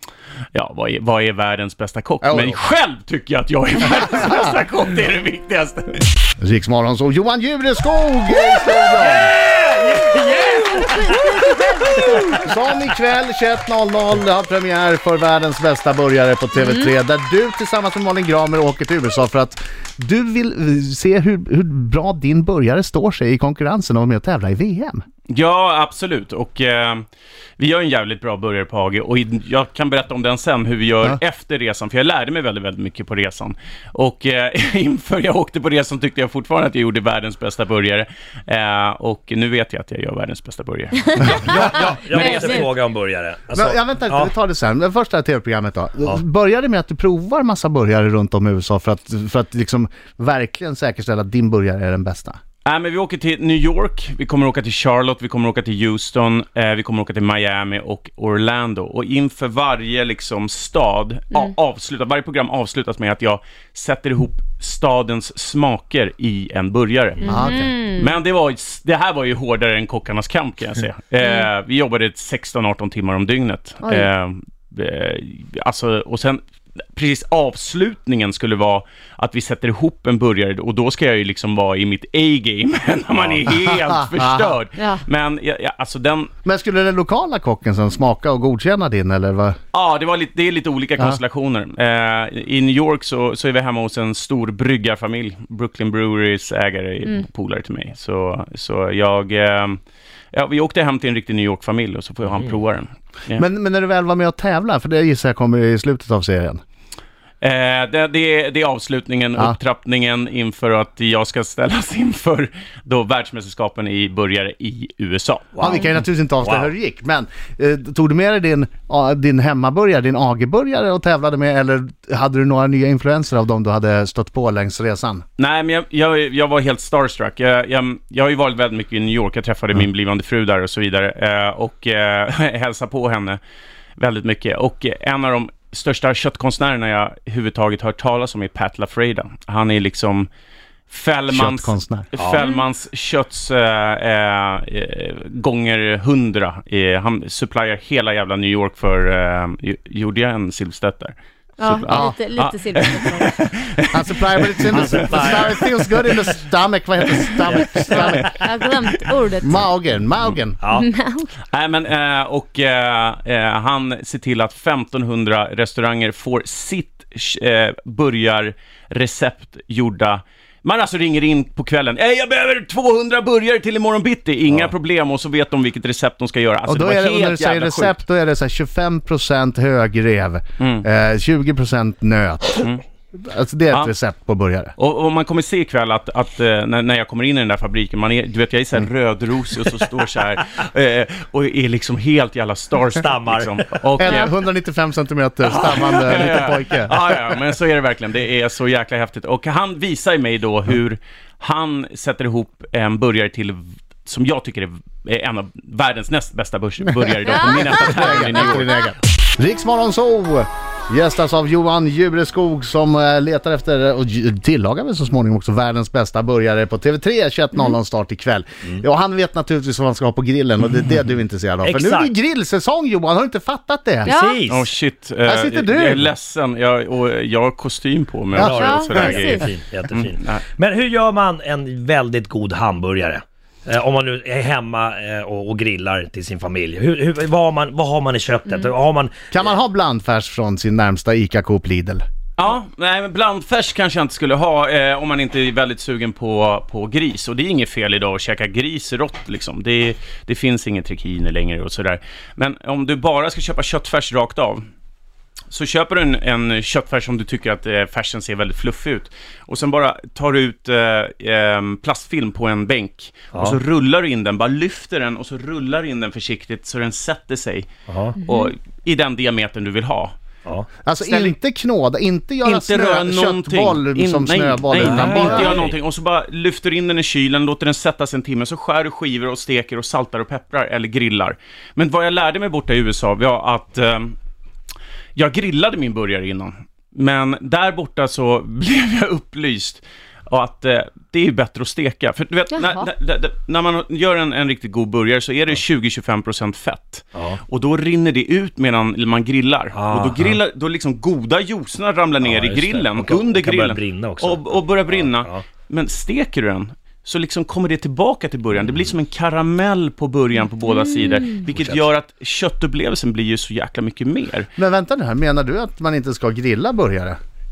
Ja, vad är, vad är världens bästa kock? Ja, Men ja. själv tycker jag att jag är världens bästa kock, det är det viktigaste. Riksmorgon så Johan Jureskog är i studion! Som ikväll 21.00 har premiär för världens bästa burgare på TV3 där du tillsammans med Malin Gramer åker till USA för att du vill eh, se hur, hur bra din burgare står sig i konkurrensen om att vara med och tävla i VM. Ja, absolut. Och eh, vi gör en jävligt bra burgare på Hage och i, jag kan berätta om den sen, hur vi gör Ja. efter resan, för jag lärde mig väldigt, väldigt mycket på resan. Och eh, inför jag åkte på resan tyckte jag fortfarande att jag gjorde världens bästa burgare. Eh, och nu vet jag att jag gör världens bästa burgare. Jag måste Men- fråga om burgare. Alltså, Men, ja, vänta lite, ja. vi tar det sen. Men först det här TV-programmet då. Börjar det med att du provar massa burgare runt om i USA för att, för att liksom verkligen säkerställa att din burgare är den bästa? Nej, men vi åker till New York, vi kommer åka till Charlotte, vi kommer åka till Houston, eh, vi kommer åka till Miami och Orlando. Och inför varje liksom, stad, a- avsluta, varje program avslutas med att jag sätter ihop stadens smaker i en burgare. Ah, okej. Mm. Men det, var, det här var ju hårdare än Kockarnas kamp kan jag säga. Eh, vi jobbade 16-18 timmar om dygnet. Mm. Oj. Eh, eh, alltså, och sen precis avslutningen skulle vara att vi sätter ihop en burgare och då ska jag ju liksom vara i mitt A-game när man är helt förstörd. Ja. Men ja, ja, alltså den, Men skulle den lokala kocken sen smaka och godkänna din eller vad? Ja, det, var lite, det är lite olika konstellationer. Eh, I New York så, så är vi hemma hos en stor bryggarfamilj. Brooklyn Breweries ägare är polare till mig. Så, så jag... Eh, Ja, vi åkte hem till en riktig New York-familj och så får han prova den. Ja. Mm. Men, men när du väl var med och tävlade, för det gissar jag kommer i slutet av serien. Eh, det, det, är- det är avslutningen, Ja. upptrappningen inför att jag ska ställas inför då världsmästerskapen i burgare i USA. Ja, vi kan ju naturligtvis inte avslöja Wow. hur det gick, men eh, tog du med dig din, ah, din hemmaburgare, din AG-burgare och tävlade med eller hade du några nya influenser av dem du hade stött på längs resan? Nej, men jag, jag, jag var helt starstruck. Jag, jag, jag har ju varit väldigt mycket i New York. Jag träffade min blivande fru där och så vidare. Eh, och eh, hälsade på henne väldigt mycket. Och eh, en av de största köttkonstnärerna jag överhuvudtaget hört talas om är Pat LaFreda. Han är liksom Fällmans... Köttkonstnär. Fällmans kötts eh, eh, gånger hundra. Eh, han supplyar hela jävla New York för... Eh, ju- gjorde jag en Silvstedt där? Ja, Ja. lite, lite silver. Han supply, but it's in the, supply. it feels good in the stomach, vad heter stomach? stomach. Jag har glömt ordet. Magen, magen. Ja. Mm. Nej, men, eh, och eh, eh, han ser till att 1500 restauranger får sitt eh, burgarrecept gjorda. Man alltså ringer in på kvällen. "Eh, Jag behöver 200 burgare till imorgon bitti. Inga problem. Och så vet de vilket recept de ska göra. Alltså, och då det var är det, och helt när du säger jävla recept, sjukt. då är det så här 25% högrev, eh, 20% nöt. Alltså det är ett Mm. Ja. recept på burgare. Och, och man kommer se ikväll att, att eh, när, när jag kommer in i den där fabriken, man är, du vet jag är såhär Mm. rödrosig och så står så här eh, och är liksom helt jävla starstruck. Stammar. Liksom. Och, En eh, 195 centimeter stammande Eh, liten pojke. Ja, ja, men så är det verkligen. Det är så jäkla häftigt. Och han visar ju mig då hur han sätter ihop en burgare till som jag tycker är en av världens näst bästa burs- burgare idag. På min nästa tävling i New York. Riksmorgon Zoo gästas av Johan Jureskog som eh, letar efter och ju- tillagar väl så småningom också världens bästa burgare på TV3 21.00 start ikväll. Mm. Ja, han vet naturligtvis vad han ska ha på grillen och det är det du är intresserad av. För nu är det Exakt. grillsäsong Johan, har du inte fattat det? Ja. Precis. Oh, Åh shit, eh, Här sitter du. jag är ledsen. Jag, och jag har kostym på mig. Ja. och Ja, sådär precis. grejer. Jättefin, Mm, jättefin. Men hur gör man en väldigt god hamburgare? Eh, Om man nu är hemma eh, och, och grillar till sin familj. Hur, hur, vad, har man, vad har man i köttet? Mm. Har man... Kan man ha blandfärs från sin närmsta ICA Coop Lidl? Ja, nej men blandfärs kanske jag inte skulle ha eh, om man inte är väldigt sugen på, på gris. Och det är inget fel idag att käka gris rått liksom. Det, det finns ingen trikiner längre och sådär. Men om du bara ska köpa köttfärs rakt av, så köper du en, en köttfärs som du tycker att eh, färsen ser väldigt fluffig ut. Och sen bara tar du ut eh, eh, plastfilm på en bänk. Och så rullar du in den, bara lyfter den och så rullar du in den försiktigt så den sätter sig. Ja, Och, I den diametern du vill ha. ja. Alltså Ställ- inte knåda, inte göra Inte röra snö, någonting. köttboll In- som nej, snöboll. Nej, utan nej, bara- inte göra någonting. Och så bara lyfter in den i kylen, låter den sättas en timme, så skär du skivor och steker och saltar och pepprar eller grillar. Men vad jag lärde mig borta i USA var att eh, jag grillade min burgare innan. Men där borta så blev jag upplyst att eh, det är ju bättre att steka. För du vet, när, Jaha. när, när- när man gör en, en riktigt god burgare så är det 20-25% fett. Ja. Och då rinner det ut medan man grillar. Ah, och då, grillar, då liksom goda juicerna ramlar ner Ja, i just det. grillen, Och kan- under och kan börja grillen. brinna också. Och, och börjar brinna. ja. Men steker du den, så liksom kommer det tillbaka till början. Det blir som en karamell på början på båda Mm. sidor. Vilket gör att köttupplevelsen blir ju så jäkla mycket mer. Men vänta nu här, menar du att man inte ska grilla burgare?